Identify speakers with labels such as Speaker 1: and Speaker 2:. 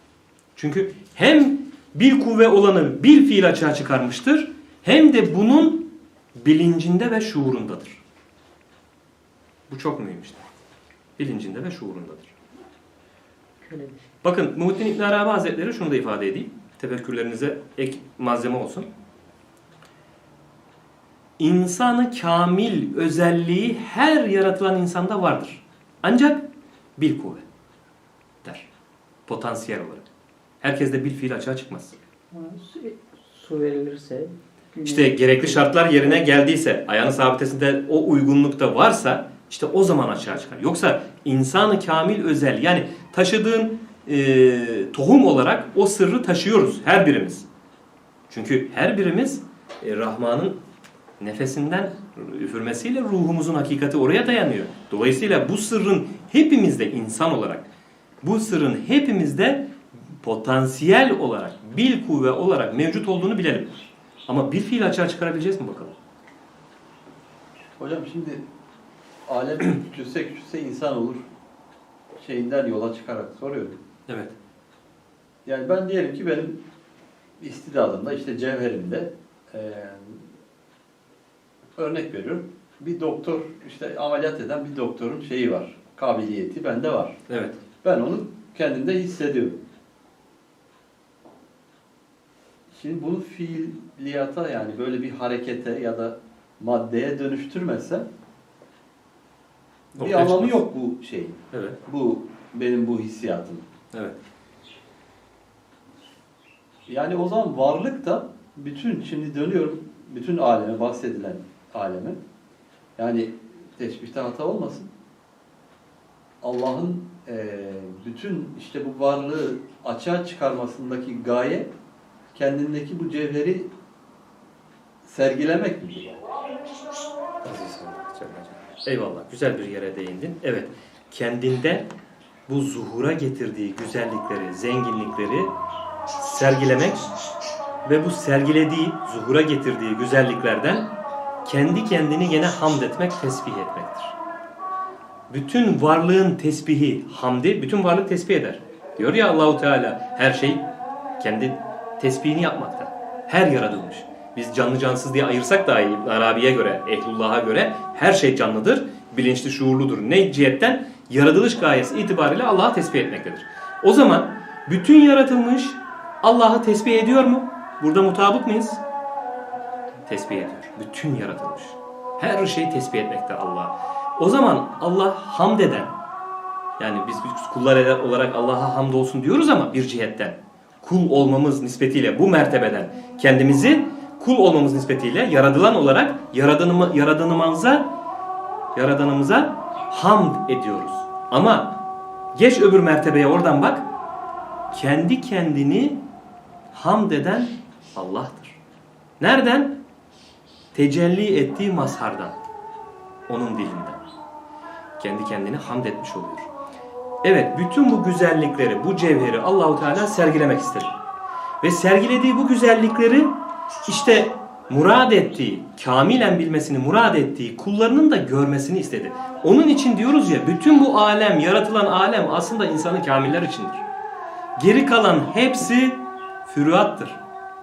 Speaker 1: Çünkü hem bir kuvve olanı bir fiil açığa çıkarmıştır hem de bunun bilincinde ve şuurundadır. Bu çok mühim işte. Bilincinde ve şuurundadır.
Speaker 2: Şöyle bir şey.
Speaker 1: Bakın Muhittin İbn Arabi Hazretleri şunu da ifade edeyim. Tefekkürlerinize ek malzeme olsun. İnsanı kamil özelliği her yaratılan insanda vardır. Ancak bil kuvve der. Potansiyel olarak. Herkeste bil fiil açığa çıkmaz.
Speaker 2: Su, su verilirse
Speaker 1: İşte gerekli şartlar yerine geldiyse, ayağın sabitesinde o uygunlukta varsa işte o zaman açığa çıkar. Yoksa insanı kamil özel yani taşıdığın e, tohum olarak o sırrı taşıyoruz her birimiz. Çünkü her birimiz e, Rahman'ın nefesinden üfürmesiyle ruhumuzun hakikati oraya dayanıyor. Dolayısıyla bu sırrın hepimizde insan olarak, bu sırrın hepimizde potansiyel olarak, bil kuvve olarak mevcut olduğunu bilelim. Ama bir fiil açığa çıkarabileceğiz mi bakalım?
Speaker 3: Hocam şimdi alem küçülse küçülse insan olur şeyinden yola çıkarak soruyorum.
Speaker 1: Evet.
Speaker 3: Yani ben diyelim ki benim istidadımda işte cevherimde eee, örnek veriyorum. Bir doktor işte ameliyat eden bir doktorun şeyi var. Kabiliyeti bende var.
Speaker 1: Evet.
Speaker 3: Ben onu kendimde hissediyorum. Şimdi bunu fiiliyata yani böyle bir harekete ya da maddeye dönüştürmezsem bir
Speaker 1: Ortaya
Speaker 3: anlamı
Speaker 1: çıkmaz.
Speaker 3: yok bu şeyin.
Speaker 1: Evet.
Speaker 3: Bu benim bu hissiyatım.
Speaker 1: Evet.
Speaker 3: Yani o zaman varlık da bütün şimdi dönüyorum bütün aleme bahsedilen aleme. Yani teşbihte hata olmasın. Allah'ın eee, bütün işte bu varlığı açığa çıkarmasındaki gaye kendindeki bu cevheri sergilemek midir? yani?
Speaker 1: Eyvallah. Güzel bir yere değindin. Evet. Kendinde bu zuhura getirdiği güzellikleri, zenginlikleri sergilemek ve bu sergilediği, zuhura getirdiği güzelliklerden kendi kendini gene hamd etmek, tesbih etmektir. Bütün varlığın tesbihi, hamdi, bütün varlık tesbih eder. Diyor ya Allahu Teala her şey kendi tesbihini yapmakta. Her yaratılmış. Biz canlı cansız diye ayırsak dahi İbn Arabi'ye göre, Ehlullah'a göre her şey canlıdır. bilinçli, şuurludur. Ne cihetten? Yaratılış gayesi itibariyle Allah'ı tesbih etmektedir. O zaman bütün yaratılmış Allah'ı tesbih ediyor mu? Burada mutabık mıyız? Tesbih ediyor. Bütün yaratılmış. Her şey tesbih etmekte Allah. O zaman Allah hamd eden, yani biz, kullar olarak Allah'a hamdolsun diyoruz ama bir cihetten kul olmamız nispetiyle bu mertebeden kendimizi kul olmamız nispetiyle yaradılan olarak yaradanımı, yaradanımıza yaradanımıza hamd ediyoruz. Ama geç öbür mertebeye oradan bak. Kendi kendini hamd eden Allah'tır. Nereden? Tecelli ettiği mazhardan. Onun dilinden. Kendi kendini hamd etmiş oluyor. Evet, bütün bu güzellikleri, bu cevheri Allahu Teala sergilemek istedi. Ve sergilediği bu güzellikleri işte murad ettiği, kamilen bilmesini murad ettiği kullarının da görmesini istedi. Onun için diyoruz ya, bütün bu alem, yaratılan alem aslında insanın kamiller içindir. Geri kalan hepsi füruattır.